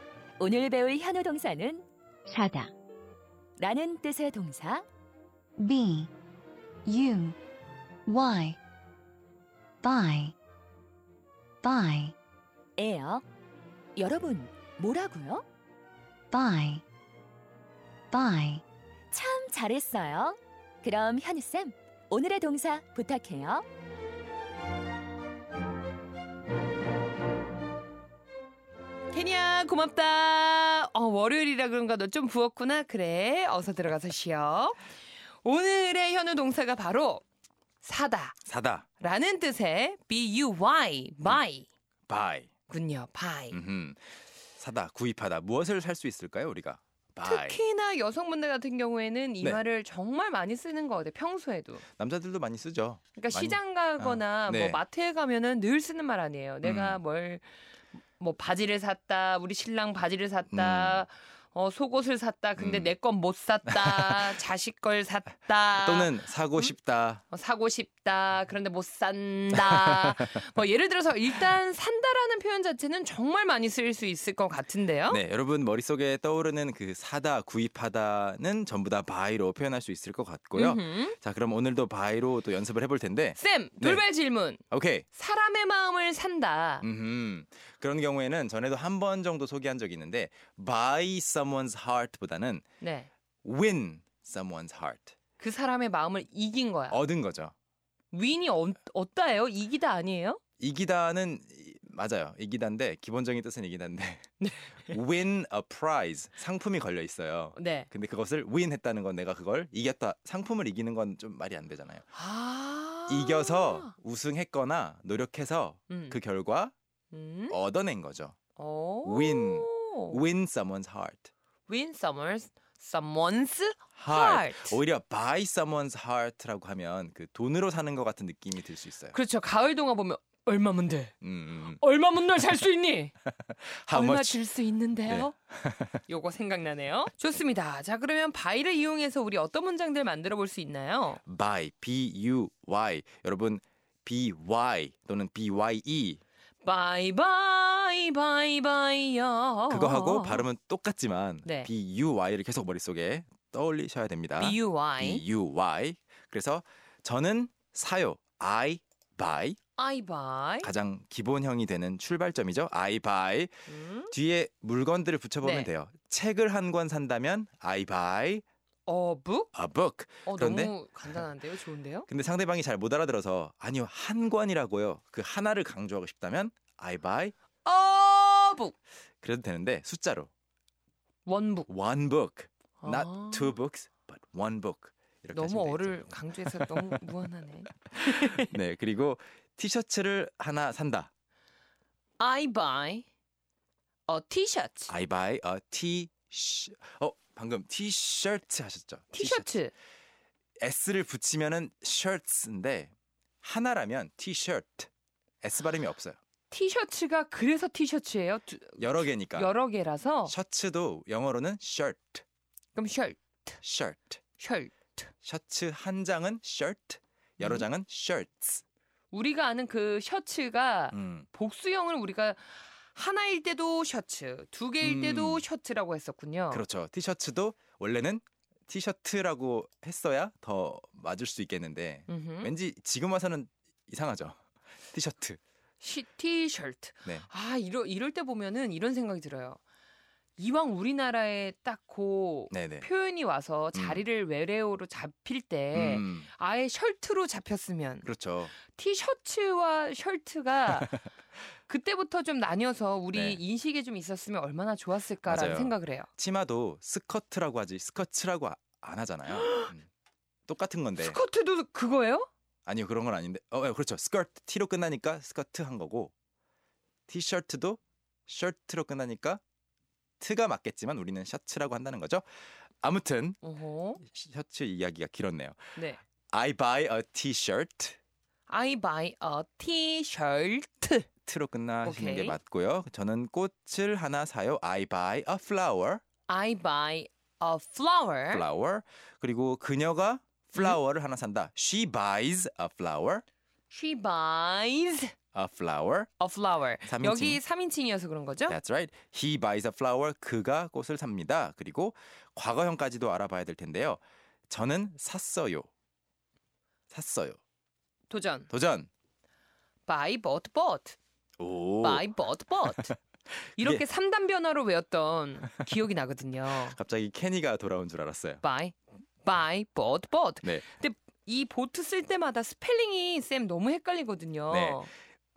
오늘 배울 현우 동사는 사다 라는 뜻의 동사 B U Y buy buy 예요. 여러분, 뭐라고요? buy buy 참 잘했어요. 그럼 현우쌤, 오늘의 동사 부탁해요. 케냐 고맙다. 어, 월요일이라 그런가 너 좀 부었구나. 그래. 어서 들어가서 쉬어. 오늘의 현우 동사가 바로 사다라는 사다 뜻의 buy buy buy 군요. buy. 음흠. 사다 구입하다 무엇을 살 수 있을까요 우리가 buy 특히나 여성분들 같은 경우에는 이 네. 말을 정말 많이 쓰는 거 같아요. 평소에도. 남자들도 많이 쓰죠 그러니까 많이- 시장 가거나 아, 네. 뭐 마트에 가면은 늘 쓰는 말 아니에요. 내가 음. 뭘 뭐 바지를 샀다. 우리 신랑 바지를 샀다. 어 속옷을 샀다. 근데 음. 내 건 못 샀다. 자식 걸 샀다. 또는 사고 싶다 어, 사고 싶다. 그런데 못 산다. 뭐 예를 들어서 일단 산다라는 표현 자체는 정말 많이 쓰일 수 있을 것 같은데요. 네 여러분 머릿속에 떠오르는 그 사다 구입하다는 전부 다 buy로 표현할 수 있을 것 같고요 음흠. 자 그럼 오늘도 buy로 또 연습을 해볼 텐데 쌤 돌발 질문. 오케이 사람의 마음을 산다. 음흠. 그런 경우에는 전에도 한 번 정도 소개한 적이 있는데 buy someone's heart보다는 네. win someone's heart 그 사람의 마음을 이긴 거야. 얻은 거죠 윈이 어, 어따예요? 이기다 아니에요? 이기다는 이- 맞아요. 이기다인데 기본적인 뜻은 이기다인데 네. win a prize 상품이 걸려 있어요. 네. 근데 그것을 win 했다는 건 내가 그걸 이겼다. 상품을 이기는 건 좀 말이 안 되잖아요. 아. 이겨서 우승했거나 노력해서 음. 그 결과 음? 얻어낸 거죠. 오. win. win someone's heart. 윈 someone's someone's heart. heart. 오히려 buy someone's heart라고 하면 그 돈으로 사는 것 같은 느낌이 들 수 있어요. 그렇죠. 가을 동화 보면 얼마면 돼? 음, 음. 얼마면 널 살 수 있니? How 아, 얼마 much? 줄 네. 수 있는데요? 요거 생각나네요. 좋습니다. 자, 그러면 바이를 이용해서 우리 어떤 문장들 만들어 볼 수 있나요? buy b u y 여러분 b y 또는 b y e 바이 바이 바이 바이요. 그거 하고 발음은 똑같지만 네. B U Y를 계속 머릿속에 떠올리셔야 됩니다. B U Y B U Y. 그래서 저는 사요. I buy I buy. 가장 기본형이 되는 출발점이죠. I buy 음? 뒤에 물건들을 붙여보면 네. 돼요. 책을 한 권 산다면 I buy 어, book? a book. 어, 그런데- 너무 간단한데요? 좋은데요? 근데 상대방이 잘 못 알아들어서 아니요 한 권이라고요. 그 하나를 강조하고 싶다면 I buy 어, book. 그래도 되는데 숫자로 one book. one book, not 아, two books, but one book. 이렇게 너무 하시면 되겠죠. 어를 강조해서 너무 무한하네. 네, 그리고 티셔츠를 하나 산다. I buy a t-shirt. I buy a t-shirt. 어, 방금 티셔츠 하셨죠? 티셔츠. S를 붙이면은 shirts인데 하나라면 t-shirt. S 발음이 없어요. 티셔츠가 그래서 티셔츠예요. 두- 여러 개니까. 여러 개라서 셔츠도 영어로는 shirt, 그럼 셜, shirt. 셜. 셔츠 한 장은 shirt, 여러 음. 장은 shirts. 우리가 아는 그 셔츠가 음, 복수형을 우리가 하나일 때도 셔츠, 두 개일 음. 때도 셔츠라고 했었군요. 그렇죠. 티셔츠도 원래는 티셔츠라고 했어야 더 맞을 수 있겠는데 음흠. 왠지 지금 와서는 이상하죠. 티셔츠. 시, 티셔츠. 네. 아 이럴 이럴 때 보면은 이런 생각이 들어요. 이왕 우리나라에 딱고 네네. 표현이 와서 음. 자리를 외래어로 잡힐 때 음, 아예 셔츠로 잡혔으면 그렇죠. 티셔츠와 셔츠가 그때부터 좀 나뉘어서 우리 네. 인식에 좀 있었으면 얼마나 좋았을까라는 맞아요. 생각을 해요. 치마도 스커트라고 하지 스커츠라고 아- 안 하잖아요. 음. 똑같은 건데. 스커트도 그거예요? 아니요 그런 건 아닌데. 어 예, 그렇죠. 스커트 티로 끝나니까 스커트 한 거고 티셔츠도 셔츠로 끝나니까 트가 맞겠지만 우리는 셔츠라고 한다는 거죠. 아무튼 어허. 셔츠 이야기가 길었네요. 네. I buy a t-shirt. I buy a t-shirt. 트로 끝나시는 오케이. 게 맞고요. 저는 꽃을 하나 사요. I buy a flower. I buy a flower. flower. 그리고 음. 그녀가 flower를 하나 산다. She buys a flower, She buys a flower. A flower. 삼인칭. 네. 여기 3인칭이어서 그런 거죠? That's right. He buys a flower. 그가 꽃을 삽니다. 그리고 과거형까지도 알아봐야 될 텐데요. 저는 샀어요. 샀어요. 도전. 도전. Buy, bought, bought. 오. 예. Buy, bought, bought. 이렇게 삼단 변화로 외웠던 기억이 나거든요. 갑자기 케니가 돌아온 줄 알았어요. Buy, buy, bought, bought. 네. 근데 이 보트 쓸 때마다 스펠링이 쌤 너무 헷갈리거든요. 네.